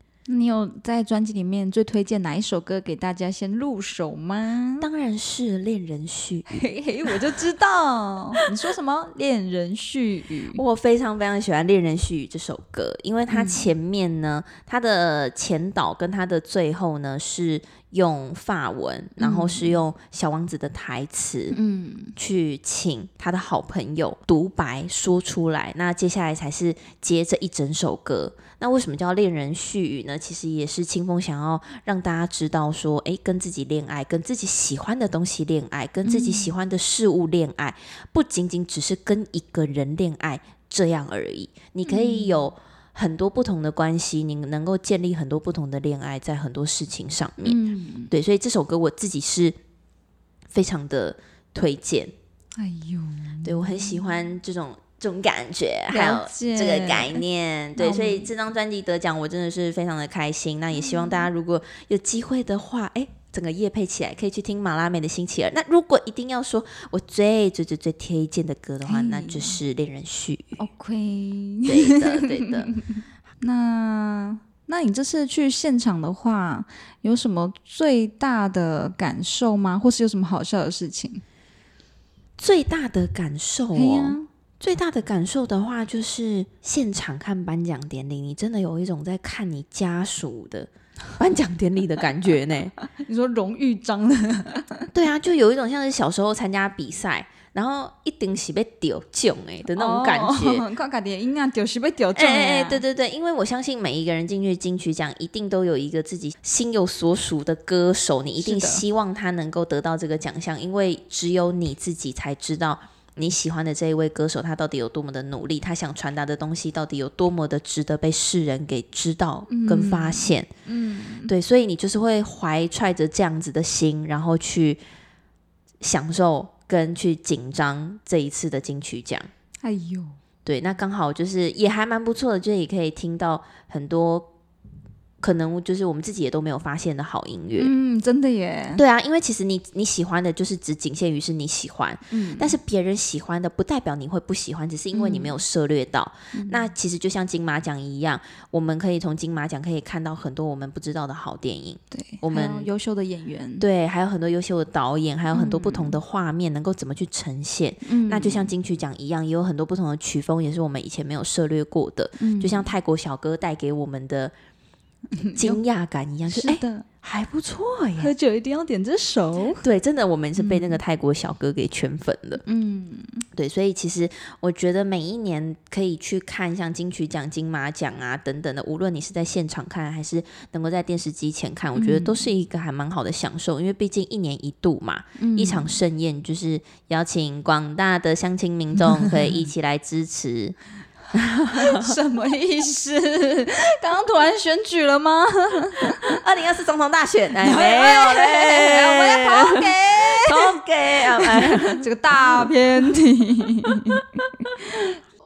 你有在专辑里面最推荐哪一首歌给大家先入手吗？当然是《恋人絮语 嘿嘿，我就知 道你说什么恋人絮语，我非常非常喜欢《恋人絮语》这首歌，因为它前面呢，它的前导跟它的最后呢是用法文，然后是用《小王子》的台词，嗯，去请他的好朋友独白说出来。那接下来才是接这一整首歌。那为什么叫恋人絮语呢？其实也是清风想要让大家知道说，诶，跟自己恋爱，跟自己喜欢的东西恋爱，跟自己喜欢的事物恋爱，不仅仅只是跟一个人恋爱这样而已。你可以有很多不同的关系，你能够建立很多不同的恋爱，在很多事情上面。嗯，对，所以这首歌我自己是非常的推荐。哎呦，对我很喜欢这种这种感觉，还有了解这个概念。那对，我们所以这张专辑得奖，我真的是非常的开心。那也希望大嗯家如果有机会的话，哎、整个夜配起来可以去听马拉美的星期二。那如果一定要说我最最最最推荐的歌的话，哎那就是《恋人絮语 OK，》。对的，对 的。那那你这次去现场的话，有什么最大的感受吗？或是有什么好笑的事情？最大的感受哎呀、哦，最大的感受的话，就是现场看颁奖典礼，你真的有一种在看你家属的颁奖典礼的感觉呢。你说荣誉章的，对啊，就有一种像是小时候参加比赛，然后一定是被丢囧哎的那种感觉。哦，靠家己的音啊，丢是被丢 中哎的啊哎哎，对对对，因为我相信每一个人进去金曲奖，一定都有一个自己心有所属的歌手，你一定是的希望他能够得到这个奖项，因为只有你自己才知道你喜欢的这一位歌手他到底有多么的努力，他想传达的东西到底有多么的值得被世人给知道跟发现。嗯，对，所以你就是会怀揣着这样子的心，然后去享受跟去紧张这一次的金曲奖。哎呦，对，那刚好就是也还蛮不错的，就是也可以听到很多可能就是我们自己也都没有发现的好音乐。嗯，真的耶，对啊，因为其实你你喜欢的，就是只仅限于是你喜欢，嗯但是别人喜欢的不代表你会不喜欢，只是因为你没有涉猎到。嗯那其实就像金马奖一样，我们可以从金马奖可以看到很多我们不知道的好电影，对，我们还有优秀的演员，，对，还有很多优秀的导演，还有很多不同的画面能够怎么去呈现。嗯那就像金曲奖一样，也有很多不同的曲风，也是我们以前没有涉略过的。就像泰国小哥带给我们的惊讶感一样，就是是哎、的，还不错耶。 喝酒一定要点这首，对，真的，我们是被那个泰国小哥给圈粉的。嗯，对，所以其实我觉得每一年可以去看像金曲奖、金马奖啊等等的，无论你是在现场看还是能够在电视机前看，我觉得都是一个还蛮好的享受，因为毕竟一年一度嘛，一场盛宴，就是邀请广大的乡亲民众可以一起来支持。什么意思？刚刚突然选举了吗？二零二四总统大选，哎，没有嘞，我要投给投给啊。哎这个大偏题，